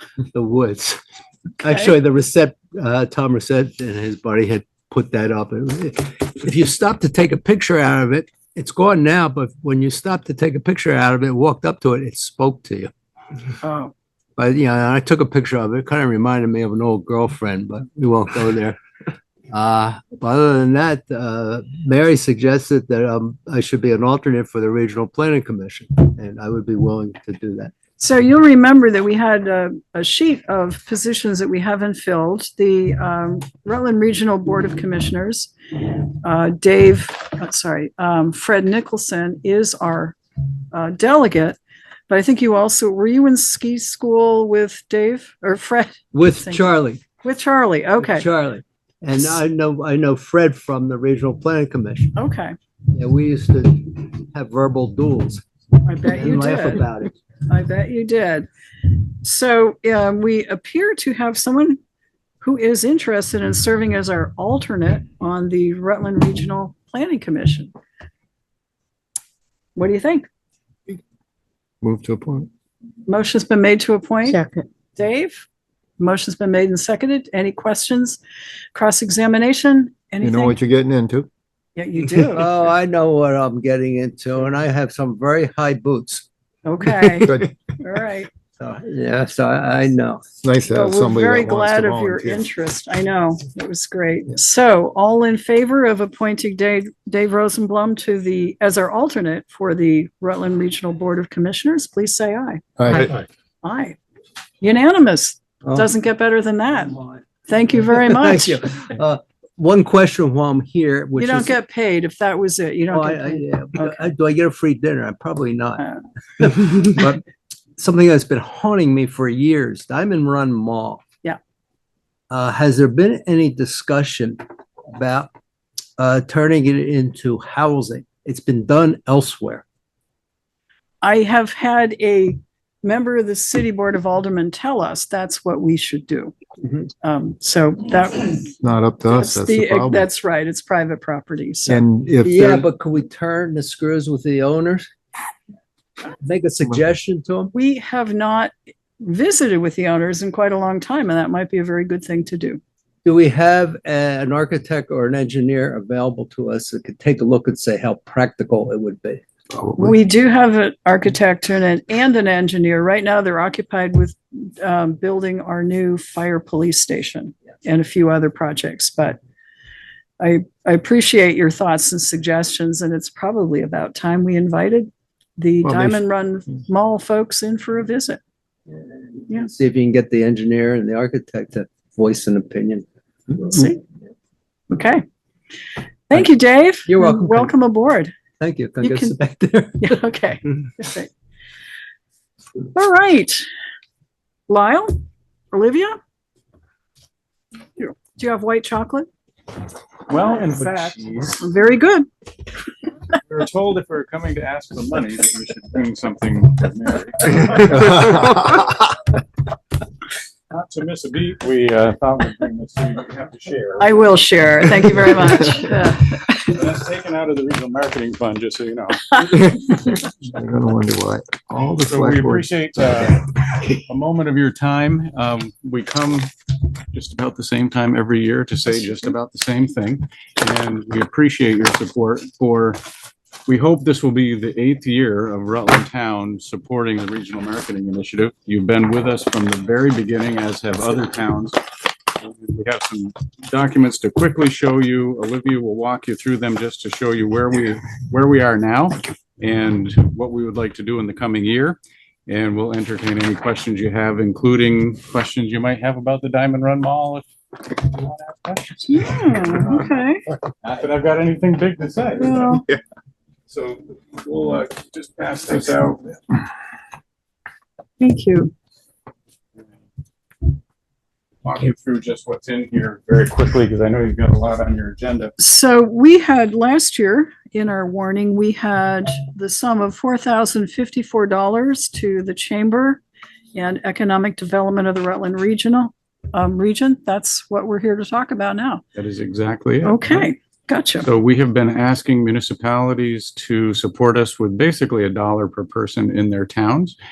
the woods. Actually, the Reset, uh, Tom Reset and his buddy had put that up. It- If you stop to take a picture out of it, it's gone now, but when you stopped to take a picture out of it, walked up to it, it spoke to you. Oh, But, you know, I took a picture of it. Kind of reminded me of an old girlfriend, but we won't go there. Uh, but other than that, uh, Mary suggested that, um, I should be an alternate for the Regional Planning Commission, and I would be willing to do that. so you'll remember that we had a, a sheet of positions that we haven't filled. The um, Rutland Regional Board of Commissioners, uh, Dave, uh, sorry, um, Fred Nicholson is our uh, delegate. But I think you also, were you in ski school with Dave or Fred, With Thank you. Charlie. with Charlie? Okay, Charlie. And I know, I know Fred from the Regional Planning Commission. okay. And we used to have verbal duels I bet you and laugh did. about it. I bet you did. So um, we appear to have someone who is interested in serving as our alternate on the Rutland Regional Planning Commission. What do you think? Move to a point. Motion's been made to appoint. Second. Dave? Motion's been made and seconded. Any questions? Cross-examination? You know Anything? what you're getting into. Yeah, you do. Oh, I know what I'm getting into, and I have some very high boots. Okay, all Good. right. So, yeah, so I, I know. It's nice to have But we're somebody very that wants to glad of your volunteer. interest. I know, it was great. So all in favor of appointing Dave, Dave Rosenblum to the, as our alternate for the Rutland Regional Board of Commissioners, please say aye. Aye. Aye. Unanimous. Oh. Doesn't get better than that. Thank you very much. Thank you. You Uh, one question while I'm here, which is. don't get paid if that was it. You Oh, don't I- get I- paid. yeah, Okay. I- Do I get a free dinner? I'm Probably not. Uh. But something that's been haunting me for years, Diamond Run Mall. Yeah. Uh, has there been any discussion about, uh, turning it into housing? It's been done elsewhere. I have had a member of the city board of aldermen tell us that's what we should do. Mhm. Um, so that, It's Not up to us. that's That's the the, problem. that's right. It's private property. So. And if Yeah, they're, but could we turn the screws with the owners? Make a suggestion to them? we have not visited with the owners in quite a long time, and that might be a very good thing to do. Do we have a- an architect or an engineer available to us that could take a look and say how practical it would be? probably. We do have an architect and an, and an engineer. Right now, they're occupied with um, building our new fire police station and a few other projects, but I, I appreciate your thoughts and suggestions, and it's probably about time we invited the Well, they- Diamond Run Mall folks in for a visit. Yeah. See if you can get the engineer and the architect to voice an opinion. We'll see. Okay. Thank you, Dave. You're welcome. Welcome aboard. Thank you. Can I You go can- sit back there? Yeah, okay. Mhm. Perfect. All right. Lyle, Olivia? Do you have white chocolate? Well, in fact, Very good. we were told if we were coming to ask for money, that we should bring something to Mary. Not to miss a beat, we uh, thought we'd bring this, thing we have to share. I will share. Thank you very much. Yeah. That's taken out of the regional marketing fund, just so you know. You're gonna wonder why all the So we select boards. appreciate uh, a moment of your time. Um, We come just about the same time every year to say just about the same thing. And we appreciate your support for, we hope this will be the eighth year of Rutland Town supporting the Regional Marketing Initiative. You've been with us from the very beginning, as have other towns. We have some documents to quickly show you. Olivia will walk you through them just to show you where we, where we are now and what we would like to do in the coming year. And we'll entertain any questions you have, including questions you might have about the Diamond Run Mall. if you want to ask questions. Hmm, Okay. Not that I've got anything big to say. Well, So we'll uh, just pass this out. Thank you. Walk you through just what's in here very quickly because I know you've got a lot on your agenda. So we had last year in our warning, we had the sum of four thousand fifty-four dollars to the Chamber and Economic Development of the Rutland Regional, um, region. That's what we're here to talk about now. That is exactly it. Okay, gotcha. So we have been asking municipalities to support us with basically a dollar per person in their towns.